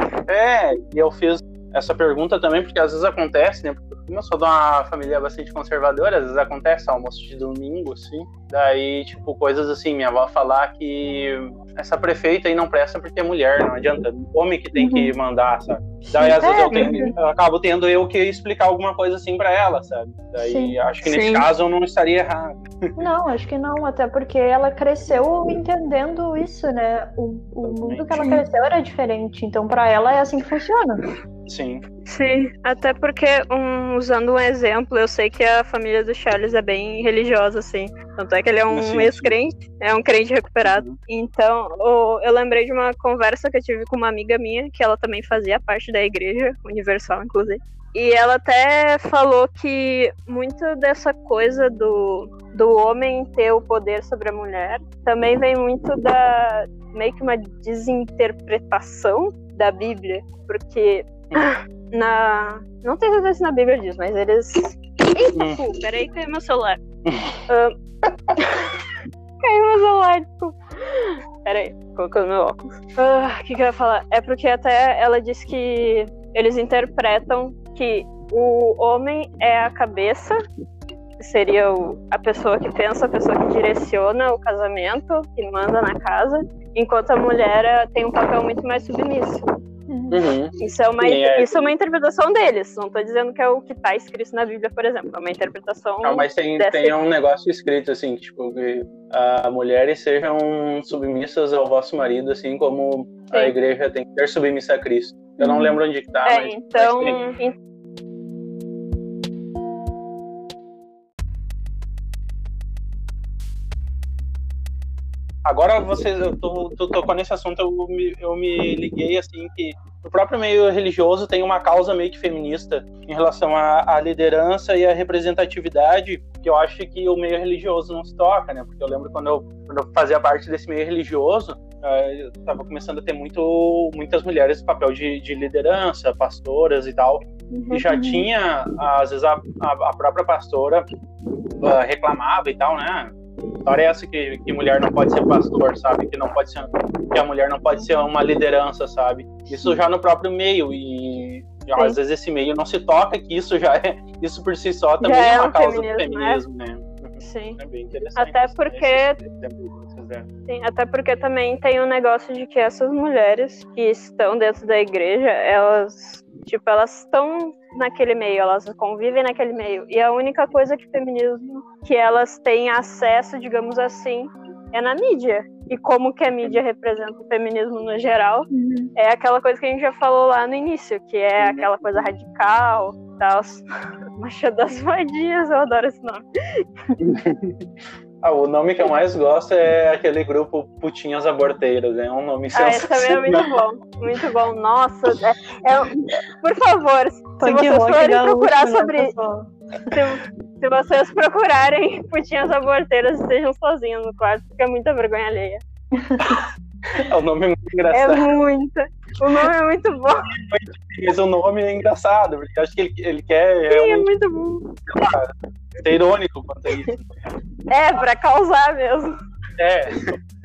é, e eu fiz essa pergunta também, porque às vezes acontece, né? Como eu sou de uma família bastante conservadora, às vezes acontece almoço de domingo, assim. Daí, tipo, coisas assim, minha avó falar que essa prefeita aí não presta porque é mulher, não adianta. Homem que tem que uhum. mandar, sabe? Daí, às vezes, eu, tenho, eu acabo tendo eu que explicar alguma coisa assim para ela, sabe? Daí, Sim. acho que nesse Sim. caso eu não estaria errado. Não, acho que não, até porque ela cresceu entendendo isso, né? O, o mundo que ela cresceu era diferente, então para ela é assim que funciona. Sim. Sim, até porque, um, usando um exemplo, eu sei que a família do Charles é bem religiosa, assim. Tanto é que ele é um ex-crente, é um crente recuperado. Uhum. Então, o, eu lembrei de uma conversa que eu tive com uma amiga minha, que ela também fazia parte da igreja universal, inclusive. E ela até falou que muito dessa coisa do, do homem ter o poder sobre a mulher também vem muito da meio que uma desinterpretação da Bíblia, porque na. Não tenho certeza se na Bíblia diz, mas eles. Eita, hum. pô, peraí, caiu meu celular. uh... caiu meu celular, desculpa. Peraí, colocando meu óculos. Ah, o uh, que, que eu ia falar? É porque até ela disse que eles interpretam que o homem é a cabeça, que seria o, a pessoa que pensa, a pessoa que direciona o casamento, que manda na casa, enquanto a mulher tem um papel muito mais submisso. Uhum. Isso, é uma, é, isso é uma interpretação deles. Não estou dizendo que é o que está escrito na Bíblia, por exemplo. É uma interpretação. Não, mas tem, tem um negócio escrito assim, tipo, que as mulheres sejam submissas ao vosso marido, assim como Sim. a igreja tem que ser submissa a Cristo. Eu não uhum. lembro onde está. É, mas, então, mas Agora você, tu, tu tocou nesse assunto, eu me, eu me liguei assim que o próprio meio religioso tem uma causa meio que feminista em relação à, à, liderança e à representatividade, que eu acho que o meio religioso não se toca, né? Porque eu lembro quando eu, quando eu fazia parte desse meio religioso, uh, eu estava começando a ter muito, muitas mulheres no papel de, de liderança, pastoras e tal, uhum. e já uhum. tinha, às vezes, a, a, a própria pastora uh, reclamava e tal, né? História é essa que, que mulher não pode ser pastor, sabe? Que não pode ser que a mulher não pode ser uma liderança, sabe? Isso já no próprio meio e já, às vezes esse meio não se toca que isso já é isso por si só também é, é, uma um causa do feminismo, né? né? Sim. É bem interessante. Até porque Sim, até porque também tem um negócio de que essas mulheres que estão dentro da igreja, elas, tipo, elas estão naquele meio, elas convivem naquele meio. E a única coisa que feminismo que elas têm acesso, digamos assim, é na mídia. E como que a mídia representa o feminismo no geral, uhum. é aquela coisa que a gente já falou lá no início, que é uhum. aquela coisa radical, tal. Macha das vadias, eu adoro esse nome. Ah, o nome que eu mais gosto é aquele grupo Putinhas Aborteiras, é um nome sensacional. Ah, esse também é muito bom, muito bom. Nossa, é, é, por favor, se vocês forem procurar né, sobre... Se, se vocês procurarem Putinhas Aborteiras, estejam sozinhos no quarto, porque é muita vergonha alheia. o nome é muito engraçado. É muito. O nome é muito bom. Mas o nome é engraçado, porque acho que ele, ele quer. Sim, é muito bom. Lá, ser irônico quanto a isso. É, pra causar mesmo. É.